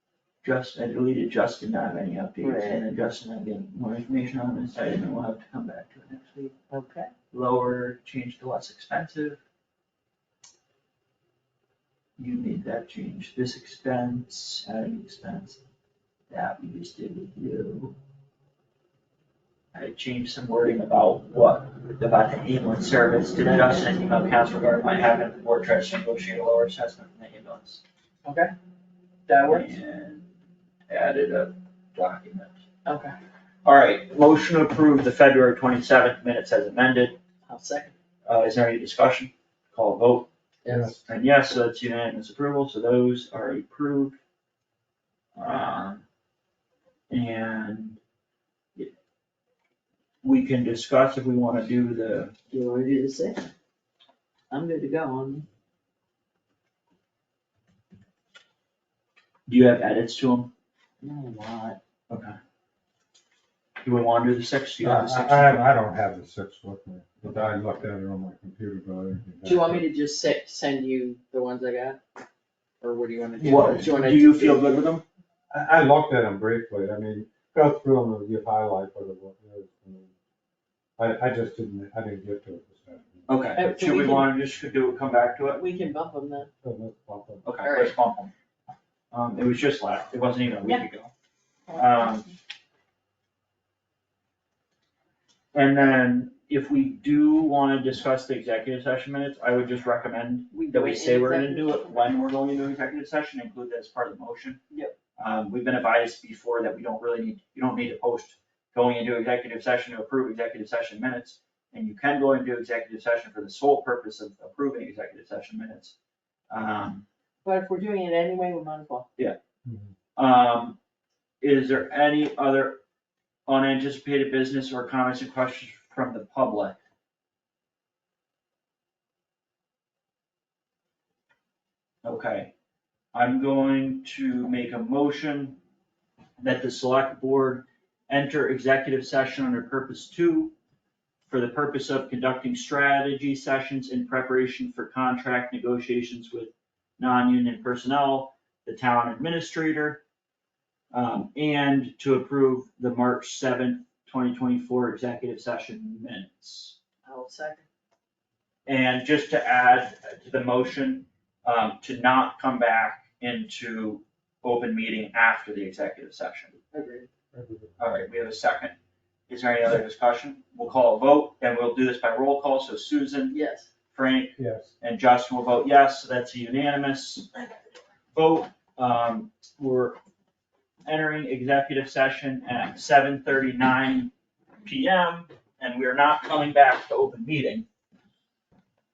Justin, I deleted Justin, not have any updates, and then Justin, I get more information on this item, and we'll have to come back to it next week. Okay. Lower, change to less expensive. You made that change, this expense, adding expense, that we just did with you. I changed some wording about what, about the ambulance service to Justin, and email council regarding my having the board tries to negotiate a lower assessment from the ambulance. That works? And added a document. Okay. All right, motion to approve the February twenty-seventh minutes as amended. I'll second. Uh, is there any discussion? Call a vote. Yes. And yes, so that's unanimous approval, so those are approved. Um, and it- we can discuss if we wanna do the, You wanna do the same? I'm good to go on. do you have edits to them? No, a lot. Okay. Do we wanna do the six? Do you have the I, Uh, six? I, I don't have the six with me, but I looked at it on my computer, but I didn't. Do you want me to just se- send you the ones I got? Or what do you wanna do? What, you wanna do you feel good with them? I, I looked at them briefly, I mean, go through them and you highlight what it was. I mean, I, I just didn't, I didn't get to it this afternoon. Okay, Uh, so should we we can- wanna just do, come back to it? We can bump them then. So let's bump them. Okay, Alright. let's bump them. Um, it was just last, it wasn't even a week Yeah. ago. Um, And then if we do wanna discuss the executive session minutes, I would just recommend that we do it say in we're gonna do it executive when we're going into executive session, include that as part of the motion. Yep. Um, we've been advised before that we don't really need, you don't need to post going into executive session to approve executive session minutes. And you can go into executive session for the sole purpose of approving executive session minutes. Um, But if we're doing it anyway, we might as well. Um, is there any other unanticipated business or comments and questions from the public? Okay, I'm going to make a motion that the select board enter executive session under purpose two for the purpose of conducting strategy sessions in preparation for contract negotiations with non-union personnel, the town administrator, um, and to approve the March seventh, twenty twenty-four executive session minutes. I'll second. And just to add to the motion, um, to not come back into open meeting after the executive session. Agreed. All right, we have a second. Is there any other discussion? We'll call a vote and we'll do this by roll call. So Susan, Yes. Frank, Yes. and Justin will vote yes, so that's a unanimous vote. Um, we're entering executive session at seven thirty-nine PM, and we are not coming back to open meeting.